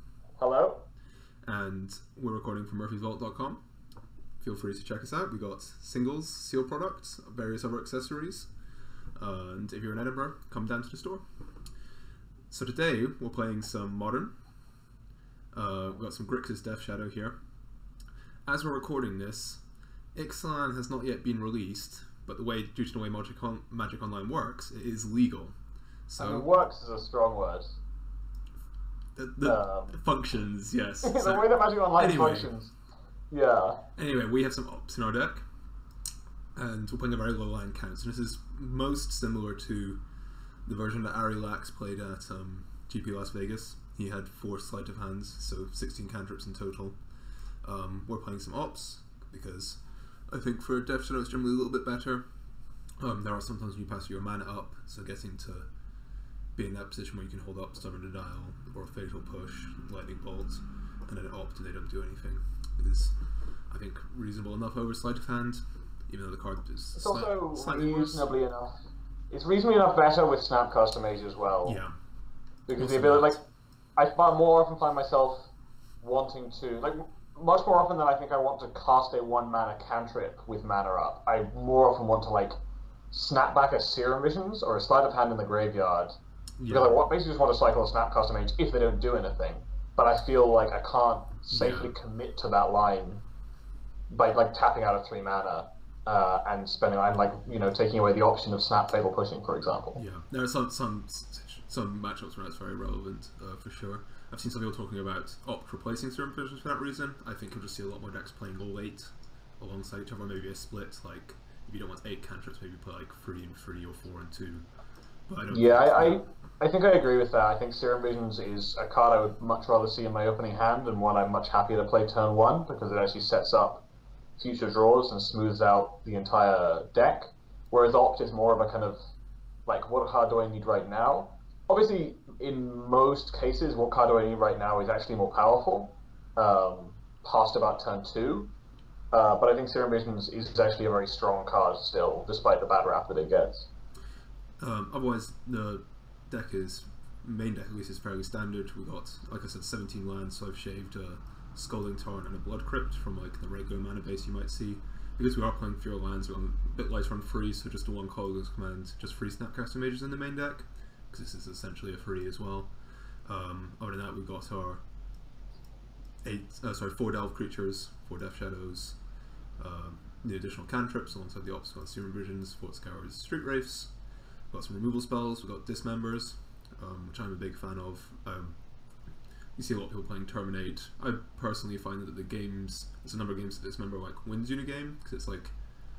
Hello. and we're recording from murphysvault.com. Feel free to check us out. We got singles, seal products, various other accessories, and if you're in Edinburgh, come down to the store. So today we're playing some modern. Uh, we've got some Grixis Death Shadow here. As we're recording this, Ixalan has not yet been released, but the way due to the way Magic, on, Magic Online works, it is legal. So I mean, works is a strong word. the, the Um, functions, yes. the So- way that Magic Online anyway. functions. Yeah. Anyway, we have some ops in our deck, and we're playing a very low line count. So this is most similar to the version that Ari Lax played at um, GP Las Vegas. He had four sleight of hands, so 16 cantrips in total. Um, we're playing some ops because I think for Death Shadow it's generally a little bit better. Um, there are sometimes when you pass your mana up, so getting to be in that position where you can hold up Stubborn Denial or a Fatal Push, Lightning Bolt, and then opt and they don't do anything is, I think, reasonable enough over sleight of hand, even though the card is It's slight- also slightly worse. reasonably enough. It's reasonably enough better with Snapcaster Mage as well. Yeah, Because Also the ability, like. I fi- more often find myself wanting to, like, much more often than I think I want to cast a one mana cantrip with mana up. I more often want to like snap back a Serum Visions or a Sleight of Hand in the graveyard yeah, Because I wa- basically just want to cycle a Snapcaster Mage if they don't do anything. But I feel like I can't safely Yeah. commit to that line by like tapping out of three mana uh, and spending and like you know taking away the option of snap fatal pushing, for example. yeah. There are some some some matchups where that's very relevant uh, for sure. I've seen some people talking about opt replacing certain positions for that reason. I think you'll just see a lot more decks playing all eight alongside each other. Maybe a split, like if you don't want eight cantrips, maybe play like three and three or four and two. I. Yeah, I, I I think I agree with that. I think Serum Visions is a card I would much rather see in my opening hand and one I'm much happier to play turn one because it actually sets up future draws and smooths out the entire deck. Whereas Opt is more of a kind of like, what card do I need right now? Obviously, in most cases, what card do I need right now is actually more powerful, um, past about turn two. Uh, but I think Serum Visions is actually a very strong card still, despite the bad rap that it gets. Um, otherwise, the deck is main deck at least is fairly standard. We got, like I said, 17 lands, so I've shaved a Scalding Torrent and a Blood Crypt from like the regular mana base you might see. Because we are playing fewer lands, we're a bit lighter on free, so just a one Kolaghan's command, just free Snapcaster Mages in the main deck, because this is essentially a free as well. Um, other than that, we've got our eight, uh, sorry, four Delve creatures, four Death Shadows, um, the additional cantrips alongside the ops, we've got Serum Visions, Thought Scours, Street Wraiths, got some removal spells. We've got dismembers, um, which I'm a big fan of. Um, you see a lot of people playing Terminate. I personally find that the games, there's a number of games that dismember like wins you in a game because it's like